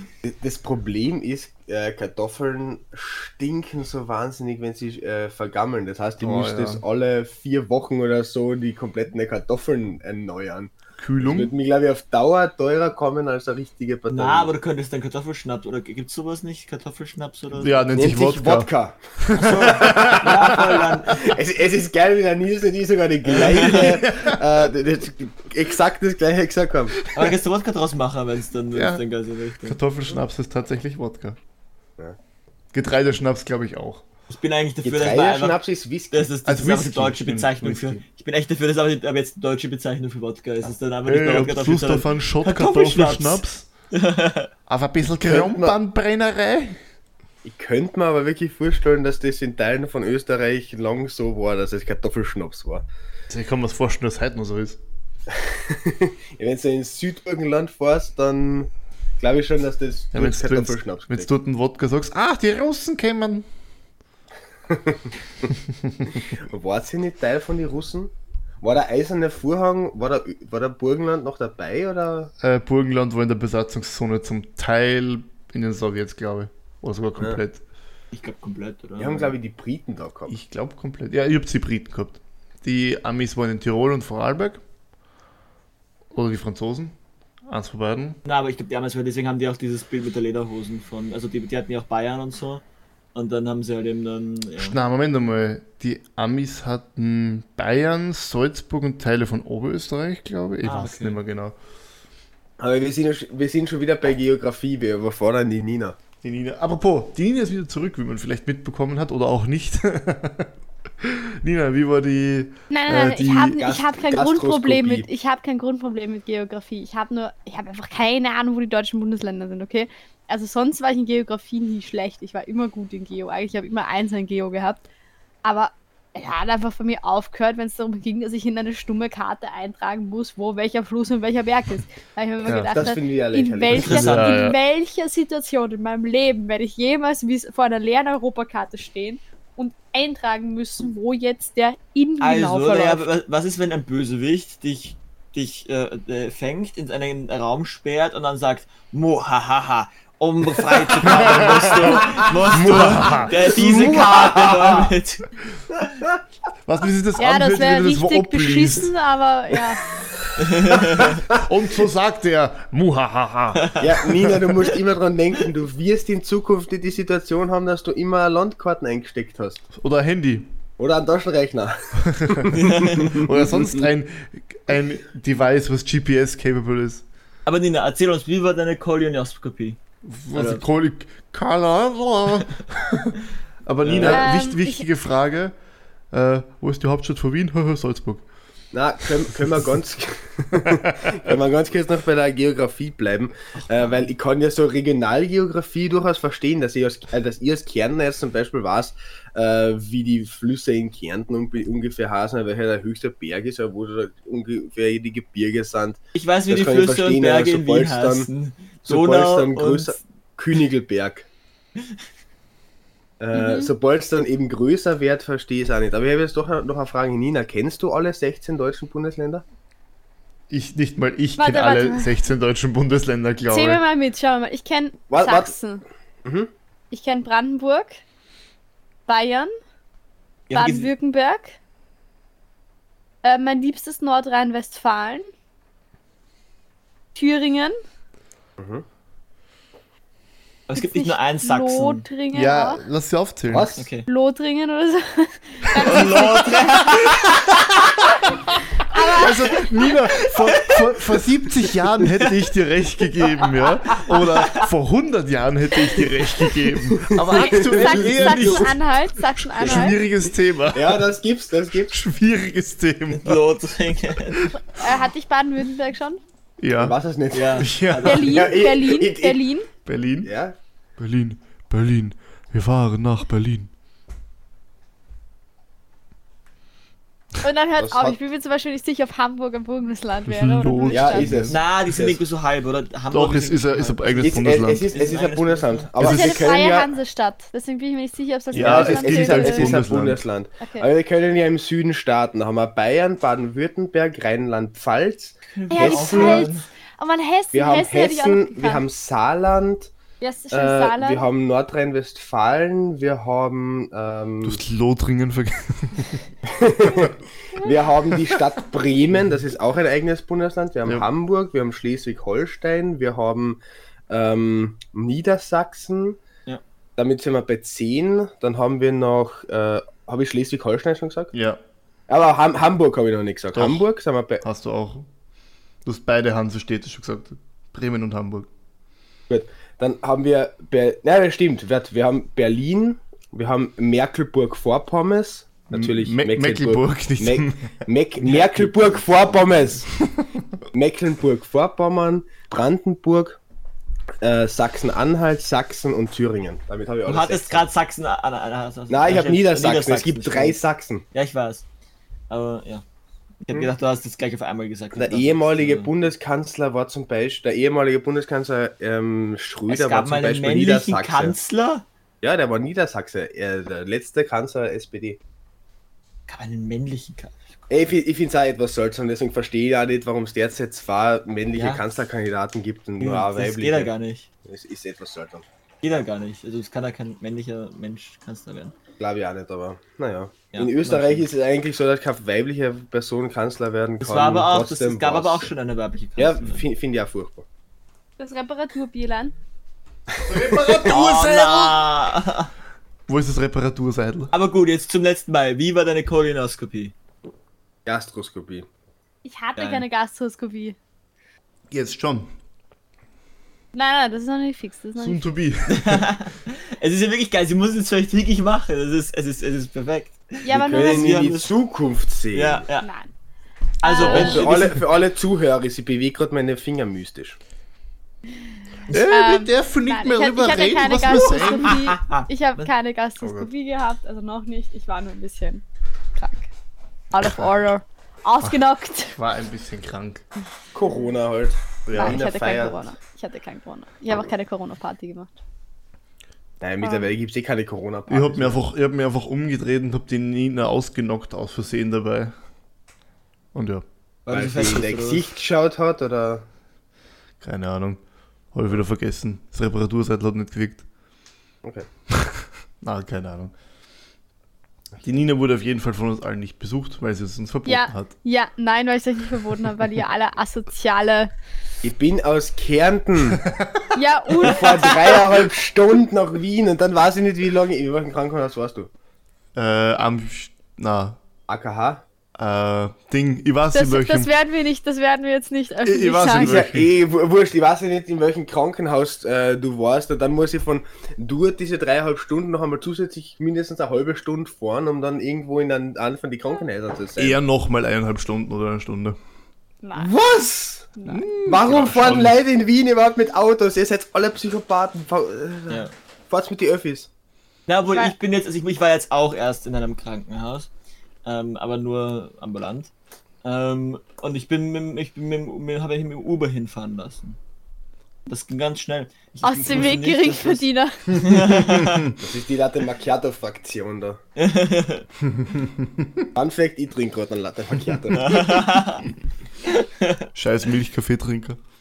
Das Problem ist, äh, Kartoffeln stinken so wahnsinnig, wenn sie äh, vergammeln. Das heißt, ihr Oh, müsst ja. es alle vier Wochen oder so die kompletten Kartoffeln erneuern. Das Kühlung? wird mir, glaube ich, auf Dauer teurer kommen als eine richtige Batterie. Na, aber du könntest dann Kartoffelschnaps oder gibt's sowas nicht? Kartoffelschnaps oder so? Ja, nennt sich Nennt sich Wodka. Wodka. Ja, voll, dann, Es, es ist geil, wie der Nils und ich sogar die gleiche, äh, das, exakt das gleiche gesagt haben. aber dann kannst du Wodka draus machen, wenn es dann, wenn's Ja. dann ganz in Richtung. Kartoffelschnaps ist tatsächlich Wodka. Ja. Getreideschnaps glaube ich auch. Ich bin eigentlich dafür, dass wir einfach. Getreideschnaps ist Whisky. Das ist, das Also ist aber Whisky, die deutsche stimmt, Bezeichnung für. Whisky. Ich bin echt dafür, dass aber, die- aber jetzt die deutsche Bezeichnung für Wodka ist. Es ist dann aber nicht Hey, mehr habt Wodka ihr drauf. Lust sondern auf einen Shot Kartoffelschnaps. Kartoffelschnaps? auf ein bisschen Könnte man- Krumpernbrennerei? Ich könnte mir aber wirklich vorstellen, dass das in Teilen von Österreich lang so war, dass es Kartoffelschnaps war. Ich kann mir das vorstellen, dass heute noch so ist. Wenn du ins Südburgenland fährst, dann glaube ich schon, dass das Ja, mit wenn du Kartoffelschnaps dort einen Wodka sagst, ah, die Russen kämen. kriegt. War sie nicht Teil von den Russen? War der eiserne Vorhang, war der, war der Burgenland noch dabei oder? Äh, Burgenland war in der Besatzungszone zum Teil in den Sowjets, glaube ich. Oder sogar komplett. Ich glaube komplett, oder? Wir haben glaube ich die Briten da gehabt. Ich glaube komplett. Ja, ich habe die Briten gehabt. Die Amis waren in Tirol und Vorarlberg. Oder die Franzosen. Eins von beiden. Na, aber ich glaube, die haben es, weil deswegen haben die auch dieses Bild mit der Lederhosen von. Also die, die hatten ja auch Bayern und so. Und dann haben sie halt eben dann. Ja. Na, Moment einmal. Die Amis hatten Bayern, Salzburg und Teile von Oberösterreich, glaube ich. Ich Ah, weiß okay. nicht mehr genau. Aber wir sind, ja sch- wir sind schon wieder bei Geografie, wir überfordern die Nina. Die Nina. Apropos, die Nina ist wieder zurück, wie man vielleicht mitbekommen hat oder auch nicht. Nina, wie war die. Nein, nein, Äh, nein, ich die habe ich hab kein Gastroskopie. Grundproblem mit, ich habe kein Grundproblem mit Geografie. Ich habe nur, ich habe einfach keine Ahnung, wo die deutschen Bundesländer sind, okay? Also sonst war ich in Geografie nie schlecht. Ich war immer gut in Geo. Eigentlich habe ich immer eins in Geo gehabt. Aber er hat einfach von mir aufgehört, wenn es darum ging, dass ich in eine stumme Karte eintragen muss, wo welcher Fluss und welcher Berg ist. Da habe ich mir immer Ja, gedacht, das hab, finde ich ja in lächerlich. welcher, Ja, ja. in welcher Situation in meinem Leben werde ich jemals vis- vor einer leeren Europakarte stehen und eintragen müssen, wo jetzt der Inn genau Also, naja, verläuft? wa- was ist, wenn ein Bösewicht dich, dich äh, äh, fängt, in einen Raum sperrt und dann sagt, Mohahaha, um freizukommen, musst du, musst du der, diese Karte damit. Was bis sich das Ja, anhört, das wenn wäre du das wo richtig obliest. beschissen, aber ja. Und so sagt er, muhahaha. Ja, Nina, du musst immer dran denken, du wirst in Zukunft die Situation haben, dass du immer Landkarten eingesteckt hast. Oder Handy. Oder einen Taschenrechner. Oder sonst ein, ein Device, was GPS-capable ist. Aber Nina, erzähl uns, wie war deine Kolonioskopie? Was Oder- Kohle. Keine Ahnung. Aber Nina, Ähm, wicht, wichtige Frage. Äh, wo ist die Hauptstadt von Wien? Salzburg. Na, können, können, wir ganz, können wir ganz kurz noch bei der Geografie bleiben, äh, weil ich kann ja so Regionalgeografie durchaus verstehen, dass ihr als, äh, dass ihr als Kärntner jetzt zum Beispiel weiß, äh, wie die Flüsse in Kärnten unbe- ungefähr heißen, welcher der höchste Berg ist, oder wo da ungefähr die Gebirge sind. Ich weiß, wie Das die kann ich Flüsse und verstehen, Berge aber in Wien sobald's dann- heißen. sobald's Donau dann größer- und Königelberg. Äh, Sobald es dann eben größer wird, verstehe ich es auch nicht. Aber ich habe jetzt doch noch eine Frage. Nina, kennst du alle 16 deutschen Bundesländer? Ich nicht mal, ich Warte, kenne alle warte. 16 deutschen Bundesländer, glaube Zähl mir ich. mal mit, schau mal. Ich kenne Wa- wa- Sachsen. Mhm. Ich kenne Brandenburg, Bayern, Ja, vergiss- Baden-Württemberg, äh, mein liebstes Nordrhein-Westfalen, Thüringen, aber es gibt nicht nur einen Sachsen. Lothringen, Ja, auch. lass sie aufzählen. Was? Okay. Lothringen oder so. Also, Nina, vor, vor, vor 70 Jahren hätte ich dir recht gegeben, ja? Oder vor 100 Jahren hätte ich dir recht gegeben. Aber aktuell Sachsen- eher nicht. Sachsen-Anhalt, Sachsen-Anhalt. Schwieriges Thema. Ja, das gibt's, das gibt's. Schwieriges Thema. Lothringen. Äh, hatte ich Baden-Württemberg schon? Ja. Was es nicht? Ja. Ja. Berlin, Also, Ja, ich- Berlin, ich- ich- Berlin. Berlin. Ja. Berlin, Berlin. Wir fahren nach Berlin. Und dann hört Was auf. hat- Ich bin mir zum Beispiel nicht sicher, ob Hamburg ein Bundesland Was ist wäre. Oder los? Ja, Bundesstaat. ist es. Na, die sind Das- irgendwie so halb, oder? Hamburg Doch, es irgendwie ist, so ein- ist ein halb. eigenes Es, Bundesland. es, es, ist, es ist ein Bundesland. Aber Es Das ist ist wir eine können freie ja. Hansestadt. Deswegen bin ich mir nicht sicher, ob es das Ja, es, es Bundesland gilt ist, zählt ein- als es ist halt ein Bundesland. Bundesland. Okay. Aber wir können ja im Süden starten. Da haben wir Bayern, Baden-Württemberg, Rheinland-Pfalz. Ja, die Hessen. Pfalz. Oh man, Hessen. Wir haben hätte ich auch noch Hessen, wir gekannt. haben Saarland, ja, es ist äh, schon Saarland. wir haben Nordrhein-Westfalen, wir haben, Du ähm, hast Lothringen vergessen. wir haben die Stadt Bremen, das ist auch ein eigenes Bundesland. Wir haben Ja. Hamburg, wir haben Schleswig-Holstein, wir haben ähm, Niedersachsen. Ja. Damit sind wir bei 10. Dann haben wir noch, äh, habe ich Schleswig-Holstein schon gesagt? Ja, Aber Ham Hamburg habe ich noch nicht gesagt. Doch. Hamburg sind wir bei. hast du auch. Du hast beide Hansestädte schon gesagt. Bremen und Hamburg. Gut. Dann haben wir. Ber Nein, das stimmt. Wert. Wir haben Berlin, wir haben Merkelburg-Vorpommes. Natürlich Me- Mecklenburg, nicht- Me Meck- Merkelburg-Vorpommes. Mecklenburg-Vorpommern, Brandenburg, äh, Sachsen-Anhalt, Sachsen und Thüringen. Damit habe ich Du alles. hattest gerade Sachsen. ah, an- an- an- an- Nein, ich habe an- Niedersachsen. Es gibt stimmt. drei Sachsen. also Ja, ich weiß. Aber ja. Ich habe gedacht, du hast das gleich auf einmal gesagt. Der Das Hm. ehemalige ist, äh, Bundeskanzler war zum Beispiel, der ehemalige Bundeskanzler ähm, Es Schröder war gab zum mal einen Beispiel männlichen Niedersachse. Kanzler. Ja, der war Niedersachse, äh, der letzte Kanzler der SPD. Gab einen männlichen Kanzler. Ey, Ich, find- ich finde es auch etwas seltsam, deswegen verstehe ich auch nicht, warum es derzeit zwei männliche Ja. Kanzlerkandidaten gibt und nur eine Das weibliche. geht ja gar nicht. Das ist etwas seltsam. Geht ja gar nicht. Also es kann ja kein männlicher Mensch Kanzler werden. Glaube ich auch nicht, aber naja. Ja, In Österreich na ist es eigentlich so, dass keine weibliche Person Kanzler werden kann. Das war aber auch, das, trotzdem es gab aber auch war's. schon eine weibliche Ja, Kanzlerin. finde find ich auch furchtbar. das Reparaturbilan. oh, na. Ah. Wo ist das Reparaturseidel? Aber gut, jetzt zum letzten Mal. Wie war deine Kolonioskopie? Gastroskopie. Ich hatte Nein. keine Gastroskopie. Jetzt schon. Nein, nein, das ist noch nicht fix. Das ist noch Soon nicht to be. Es ist ja wirklich geil. Sie müssen es vielleicht wirklich machen. Es ist, es ist, es ist perfekt. fix. Ja, aber Wir nur können das. wir in haben die das- Zukunft sehen. Ja, ja. Nein. Also, Äh, wenn Und für wir alle, für alle Zuhörer, ich bewege gerade meine Finger mystisch. Äh, wir dürfen nicht Nein, mehr ich, hab- drüber ich hatte reden, keine was wir sagen. Ne? Oh Gastroskopie. Ich habe keine Gastroskopie gehabt, also noch nicht. Ich war nur ein bisschen krank. Out of order. Ausgenockt. War ein bisschen krank. Corona halt. Nein, ich Berliner hatte kein feiert. Corona. Ich hatte kein Corona. Ich Oh. habe auch keine Corona-Party gemacht. Nein, mittlerweile gibt es eh keine corona Ich hab, mir einfach, ich hab mir einfach umgedreht und hab die Nina ausgenockt aus Versehen dabei. Und ja, Weil Weil sie sie in fest dein halt ist, oder was? Gesicht geschaut hat oder. keine Ahnung. Habe ich wieder vergessen. Das Reparaturzettel hat nicht gekriegt. Okay. Na, keine Ahnung. Die Nina wurde auf jeden Fall von uns allen nicht besucht, weil sie es uns verboten Ja. hat. Ja, nein, weil ich das nicht verboten habe, weil ihr alle asoziale. Ich bin aus Kärnten Ja, und vor dreieinhalb Stunden nach Wien und dann weiß ich nicht, wie lange. In welchem Krankenhaus warst du? Äh, am. Sch- Na, AKH? äh, Ding, ich weiß das, in welchem. das werden wir nicht, das werden wir jetzt nicht öffentlich ich weiß nicht, sagen. Ist ja eh wu- wurscht, ich weiß ja nicht, in welchem Krankenhaus äh, du warst. Und dann muss ich von dort diese dreieinhalb Stunden noch einmal zusätzlich mindestens eine halbe Stunde fahren, um dann irgendwo in einem anderen von den Krankenhäusern zu sein. Eher nochmal eineinhalb Stunden oder eine Stunde. Nein. Was? Hm. Warum fahren Leute in Wien überhaupt mit Autos? Ihr seid alle Psychopathen. Fa äh, Ja. Fahrt's mit die Öffis. Na, obwohl Weil- ich bin jetzt, also ich, ich war jetzt auch erst in einem Krankenhaus, ähm, aber nur ambulant. Ähm, und ich bin mit, ich bin mit, mit habe ich mit dem Uber hinfahren lassen. Das ging ganz schnell. Ich, Aus ich dem wusste Weg nicht, dass Geringverdiener. Das ist die Latte Macchiato-Fraktion da. Fun Fact, ich trinke gerade einen Latte Macchiato. Scheiß Milchkaffeetrinker. Das,